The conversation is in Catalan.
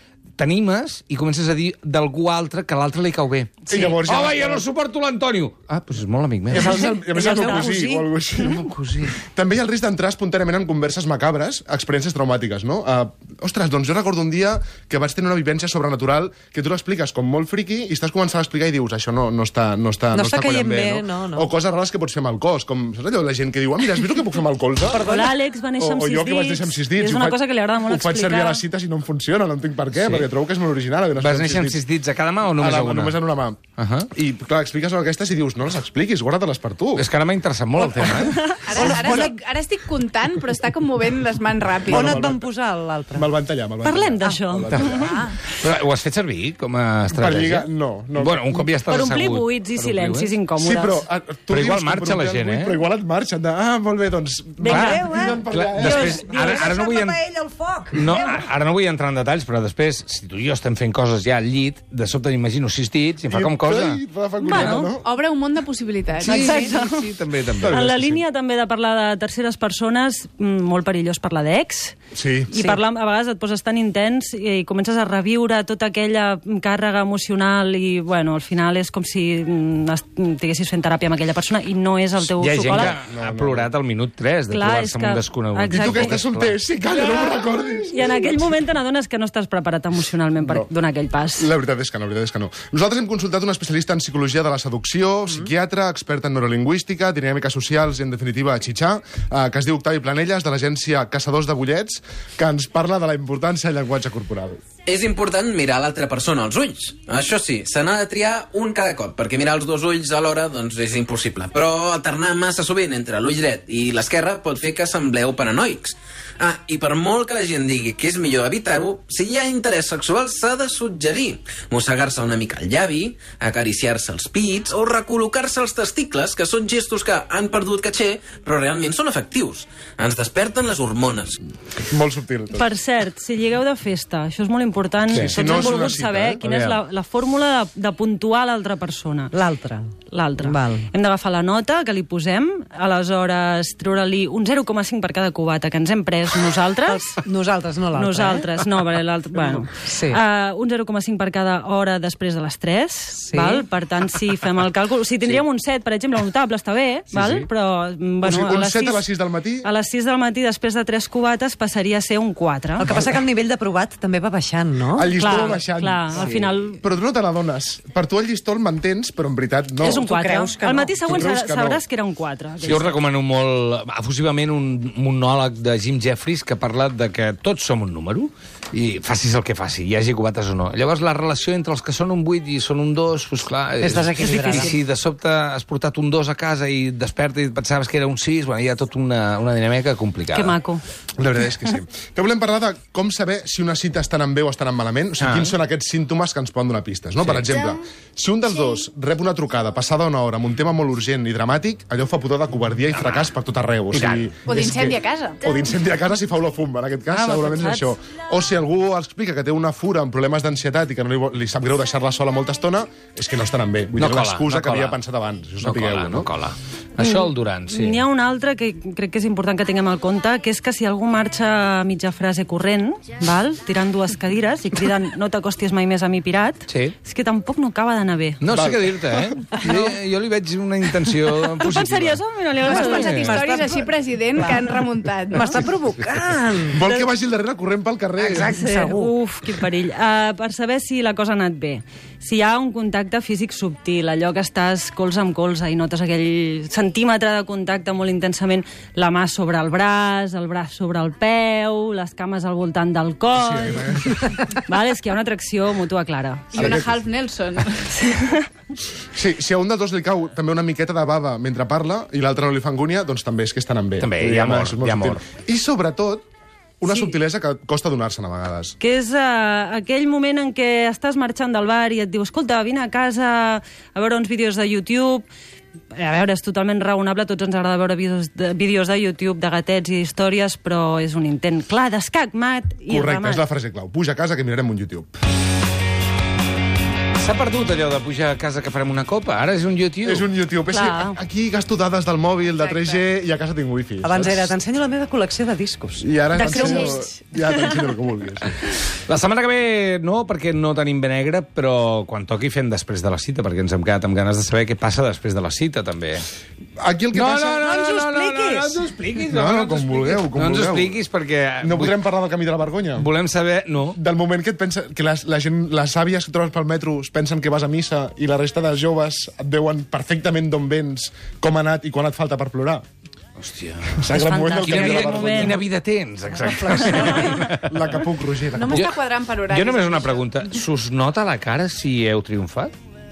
t'animes i comences a dir d'algú altre que a l'altre li cau bé. I llavors ja... Home, jo no suporto l'Antonio! Ah, doncs és molt amic meu. I a més, el, i a més és el el meu meu cosí, cosí. o alguna cosa així. Cosí. També hi ha el risc d'entrar espontàniament en converses macabres, experiències traumàtiques, no? Uh, ostres, doncs jo recordo un dia que vaig tenir una vivència sobrenatural que tu l'expliques com molt friqui i estàs començant a explicar i dius això no, no està, no està, No no està està collant caient bé, bé, no? no, no. O coses rares que pots fer amb el cos, com saps allò, la gent que diu, ah, mira, has vist el que puc fer amb el colze? O l'Àlex va néixer amb o, o sis jo dits. que vaig néixer amb sis I dits. És i ho una faig- cosa que li agrada molt Ho faig servir explicar. a les cites i no em funciona, no entenc per què, Sí. sí. perquè trobo que és molt original. haver Vas nascut amb néixer amb sis dits a cada mà o només a a la, una? Només en una mà. Ahà. I, clar, expliques aquestes i dius, no les expliquis, guarda-les per tu. És que ara m'ha interessat molt el tema, eh? Ara, ara, estic, ara estic comptant, però està com movent les mans ràpid. On et van posar l'altre? Me'l van tallar, me'l van Parlem tallar. d'això. Però ho has fet servir com a estratègia? lligar, no, no. Bueno, un cop ja estàs Per omplir assegut. buits i Per omplir silencis buits. incòmodes. Sí, però... ah, tu Però igual dius que marxa la provoquen gent, buit, eh? Però igual et marxen de... Ah, molt bé, doncs... Clar, Adéu, eh? Digue'n per clar, allà, eh? després, Dius, ara, ara no vull... en- paella al foc. No, a- ara no vull entrar en detalls, però després, si tu i jo estem fent coses ja al llit, de sobte m'imagino sis dits i em fa com cosa. Ai, fa conyeta, Bueno. no? Obre un món de possibilitats. sí, sí, també, també. En la línia també de parlar de terceres persones, mm, molt perillós parlar d'ex, Sí. i parlar, a vegades et poses tan intens i comences a reviure tota aquella càrrega emocional i, bueno, al final és com si mm, es- estiguessis fent teràpia amb aquella persona i no és el teu Hi ha gent que psicòleg. ha plorat al minut 3 de Clar, trobar-se és amb un que- desconegut. exacte. I tu que Exacte. estàs solter, sí, calla, no m'ho recordis. I en aquell moment te n'adones que no estàs preparat emocionalment per No. donar aquell pas. La veritat és que no, la veritat és que no. Nosaltres hem consultat un especialista en psicologia de la Mm-hmm. seducció, psiquiatre, expert en neurolingüística, dinàmiques socials i, en definitiva, xitxà, eh, que es diu Octavi Planelles, de l'agència Caçadors de Bullets, que ens parla de la importància del llenguatge corporal. És important mirar l'altra persona als ulls. Això sí, se n'ha de triar un cada cop, perquè mirar els dos ulls alhora doncs, és impossible. Però alternar massa sovint entre l'ull dret i l'esquerra pot fer que sembleu paranoics. Ah, i per molt que la gent digui que és millor evitar-ho, si hi ha interès sexual s'ha de suggerir. Mossegar-se una mica el llavi, acariciar-se els pits o recol·locar-se els testicles, que són gestos que han perdut caché, però realment són efectius. Ens desperten les hormones. Molt subtil. Tot. Per cert, si lligueu de festa, això és molt important. Sí, Tots si no hem és una volgut cita, saber eh? quina és la, Aviam. la fórmula de, de puntuar l'altra persona. L'altre. L'altra. Val. Hem d'agafar la nota que li posem, aleshores treure-li un 0,5 per cada cubata que ens hem pres nosaltres. Nosaltres, no l'altre. eh? Nosaltres, no, perquè l'altre... Bueno. Sí. Uh, un 0,5 per cada hora després de les 3, Sí. val? Per tant, si fem el càlcul... Si tindríem sí. un 7, per exemple, un notable, està bé, val? però... mm, o Bueno, sigui, un les 7 a sis- les 6 del matí? A les 6 del matí, després de 3 cubates, passaria a ser un 4. El que passa que el nivell d'aprovat també va baixant, no? El llistó clar, va baixant. Clar, al final... Però tu no te n'adones. Per tu el llistó el mantens, però en veritat no. és un 4. creus que al no. matí Tu següent creus sa- que no. sabràs que era un 4. Jo us recomano molt, efusivament, un monòleg de Jim Jeffries que ha parlat de que tots som un número i facis el que faci, hi hagi cubates o no. Llavors, la relació entre els que són un 8 i són un 2, doncs clar... És desequilibrada. I si de sobte has portat un 2 a casa i et desperta i et pensaves que era un 6, bueno, hi ha tota una, una dinàmica complicada. Que maco. La veritat és que sí. Que volem parlar de com saber si una cita estan en bé o estan en malament, o sigui, Ah. ah. quins són aquests símptomes que ens poden donar pistes, no? Sí. Per exemple, si un dels dos rep una trucada passada una hora amb un tema molt urgent i dramàtic, allò fa pudor de covardia i fracàs per tot arreu. O, sigui, O és d'incendi a casa. O d'incendi a casa si fa olor a fum, en aquest cas, Ah, ah, segurament és pensats. això. O si algú explica que té una fura amb problemes d'ansietat i que no li, vo- li sap greu deixar-la sola molta estona, és que no estan en bé. Vull No dir, una cola, excusa no que havia cola. pensat abans, si us No cola, no no? cola. Això el Durant, sí. N'hi ha un altre que crec que és important que tinguem en compte, que és que si algú marxa a mitja frase corrent, val, tirant dues cadires i criden no t'acostis mai més a mi, pirat, Sí. és que tampoc no acaba d'anar bé. No sé què dir-te, eh? Jo, jo li veig una intenció positiva. Tu pensaries, home, no li No has agrada. pensat històries M'està- així, president, que han remuntat. No? M'està provocant. Vol que vagi al darrere corrent pel carrer. Exacte, Sí, segur. Uf, quin perill. Uh, per saber si la cosa ha anat bé, si hi ha un contacte físic subtil, allò que estàs colze amb colze i notes aquell centímetre de contacte molt intensament, la mà sobre el braç, el braç sobre el peu, les cames al voltant del coll... Sí, vale, és que hi ha una atracció mútua clara. I una Half Nelson. Sí, si a un de dos li cau també una miqueta de bava mentre parla i l'altre no li fa angúnia, doncs també és que estan amb bé. També, Vull dir, hi ha home, amor, és molt hi ha subtil. amor. I sobretot, una sí. subtilesa que costa donar-se'n a vegades. que és uh, aquell moment en què estàs marxant del bar i et diu, escolta, vine a casa a veure uns vídeos de YouTube, a veure, és totalment raonable, a tots ens agrada veure vídeos de, vídeos de YouTube, de gatets i històries, però és un intent clar d'escac, mat i Correcte, és la ramat. frase clau. Puja a casa que mirarem un YouTube. S'ha perdut allò de pujar a casa que farem una copa. Ara és un YouTube. És un YouTube. És Clar. que aquí gasto dades del mòbil, de 3G, i a casa tinc wifi. Abans saps? era, t'ensenyo la meva col·lecció de discos. I ara de t'ensenyo... cromos. Ja t'ensenyo el que vulguis. La setmana que ve no, perquè no tenim bé negre, però quan toqui fem després de la cita, perquè ens hem quedat amb ganes de saber què passa després de la cita, també. Aquí el que No, no, passa... no, no, ens ho no, no, no, no, expliquis. no ens ho expliquis. No, no, ens ho com expliquis. vulgueu, com No ens ho vulgueu. expliquis, perquè... No vull- podrem parlar del camí de la vergonya? Volem saber... No. Del moment que et pensa, que les, la gent, les àvies que trobes pel metro es pensen que vas a missa i la resta de joves et veuen perfectament d'on vens, com ha anat i quan et falta per plorar. Hòstia. Saps el moment del Quina camí de vida, la vergonya? quina vida tens, exacte. La que puc, Roger. La No que m'està quadrant per horaris. Jo només una pregunta. S'us nota a la cara si heu triomfat? puc.